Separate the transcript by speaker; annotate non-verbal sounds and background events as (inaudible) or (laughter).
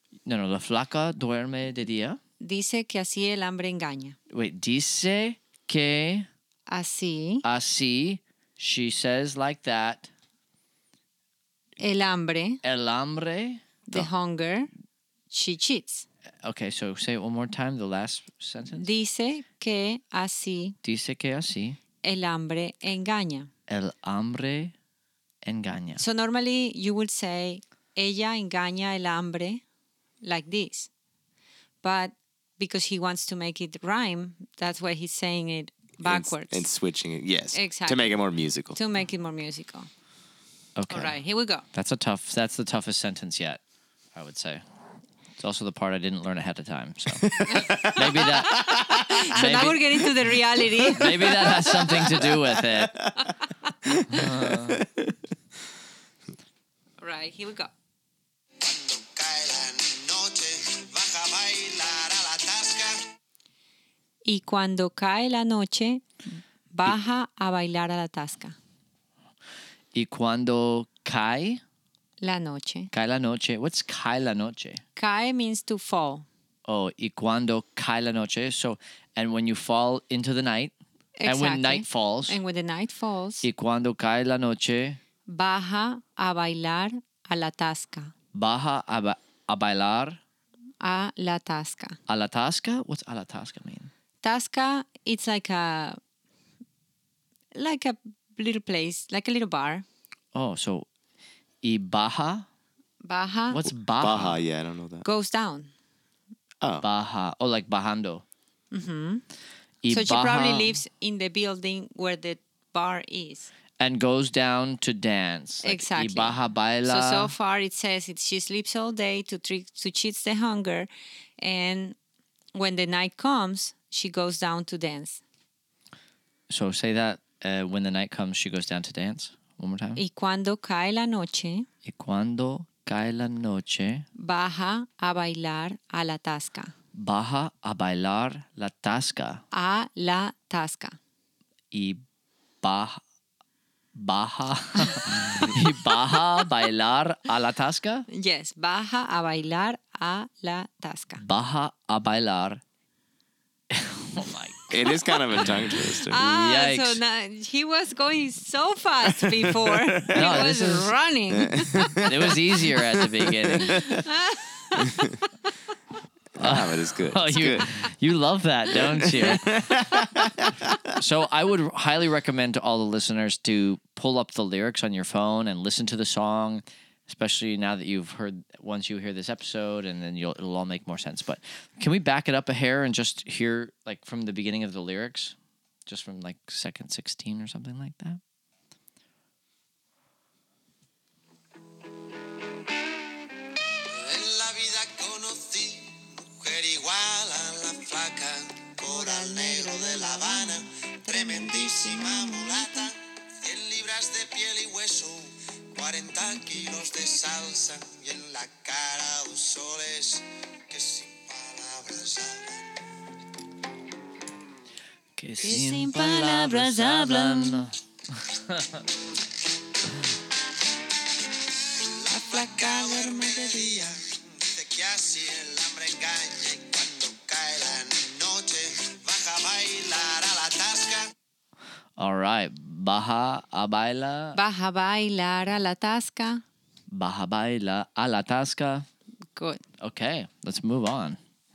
Speaker 1: No, no. La flaca duerme de día.
Speaker 2: Dice que así el hambre engaña.
Speaker 1: Wait, dice que
Speaker 2: Así
Speaker 1: así. She says like that.
Speaker 2: el hambre,
Speaker 1: El hambre.
Speaker 2: the hunger, she cheats.
Speaker 1: Okay, so say it one more time. The last sentence.
Speaker 2: Dice que así
Speaker 1: Dice que así
Speaker 2: el hambre engaña.
Speaker 1: el hambre engaña.
Speaker 2: So normally you would say, ella engaña el hambre, like this. But because he wants to make it rhyme, that's why he's saying it
Speaker 3: And s-
Speaker 2: backwards
Speaker 3: And, switching it. Yes. To
Speaker 2: Exactly.
Speaker 3: make it more musical.
Speaker 2: to make it more musical.
Speaker 1: Okay,
Speaker 2: All right, here we go.
Speaker 1: that's a tough. That's the toughest sentence yet. I would say. It's also the part I didn't learn ahead of time.
Speaker 2: (laughs)
Speaker 1: So maybe that.
Speaker 2: So now we're (laughs)
Speaker 1: Maybe,
Speaker 2: getting to the reality.
Speaker 1: maybe that has something to do with it.
Speaker 2: All right, here we go.
Speaker 4: Cuando cae la noche, baja a bailar a la tasca.
Speaker 2: Y cuando cae la noche, baja a bailar a la tasca.
Speaker 1: Y cuando cae
Speaker 2: La noche.
Speaker 1: cae la noche. What's cae la noche?
Speaker 2: Cae means to fall.
Speaker 1: Oh, y cuando cae la noche. So, and when you fall into the night, and when
Speaker 2: Exactly.
Speaker 1: night falls,
Speaker 2: And when the night falls,
Speaker 1: y cuando cae la noche.
Speaker 2: baja a bailar a la tasca.
Speaker 1: baja a, ba- a bailar
Speaker 2: A la tasca.
Speaker 1: a la tasca. What's a la tasca mean?
Speaker 2: Tasca, it's like a like a little place, like a little bar.
Speaker 1: Oh, so y baja.
Speaker 2: Baja
Speaker 1: What's baja?
Speaker 3: Baja. Yeah, I don't know that.
Speaker 2: goes down.
Speaker 3: Oh.
Speaker 1: Baja. Oh, like bajando.
Speaker 2: Mm-hmm. so she probably
Speaker 1: Ibaha
Speaker 2: lives in the building where the bar is.
Speaker 1: and goes down to dance. Like,
Speaker 2: Exactly.
Speaker 1: Ibaha baila.
Speaker 2: So so far it says it, she sleeps all day to treat to cheat the hunger, and when the night comes, she goes down to dance.
Speaker 1: So say that uh, when the night comes, she goes down to dance. One more time.
Speaker 2: Y cuando cae la noche,
Speaker 1: Y cuando cae la noche,
Speaker 2: baja a bailar a la tasca,
Speaker 1: baja a bailar la tasca
Speaker 2: a la tasca.
Speaker 1: y baja. Baja (laughs) y baja a bailar a la tasca.
Speaker 2: Yes, baja a bailar a la tasca.
Speaker 1: Baja a bailar. (laughs) oh my
Speaker 3: It is kind of a tongue twister.
Speaker 2: Ah,
Speaker 1: Yikes.
Speaker 2: so now he was going so fast
Speaker 1: (laughs)
Speaker 2: before. he
Speaker 1: No, this
Speaker 2: was
Speaker 1: is- (laughs)
Speaker 2: running.
Speaker 1: It was easier at the beginning.
Speaker 3: ah, but it's good.
Speaker 1: (laughs) Oh,
Speaker 3: It's
Speaker 1: you
Speaker 3: good.
Speaker 1: you love that, don't you? so I would highly recommend to all the listeners to pull up the lyrics on your phone and listen to the song, especially now that you've heard once you hear this episode, and then you'll it'll all make more sense. But can we back it up a hair and just hear like from the beginning of the lyrics, just from like second sixteen or something like that?
Speaker 4: En la vida conocí mujer igual a la flaca, coral negro de La Habana, tremendísima mulata, 100 libras de piel y hueso, 40 kilos de salsa y en la cara dos soles que sin palabras hablan.
Speaker 1: Que
Speaker 2: sin palabras hablan.
Speaker 4: La flaca duerme de día, dice que así el hambre engaña y cuando cae la noche baja a bailar a la tasca.
Speaker 1: All right, baja a baila,
Speaker 2: Baja a bailar a la tasca.
Speaker 1: baja baila a la tasca.
Speaker 2: Good.
Speaker 1: Okay, let's move on.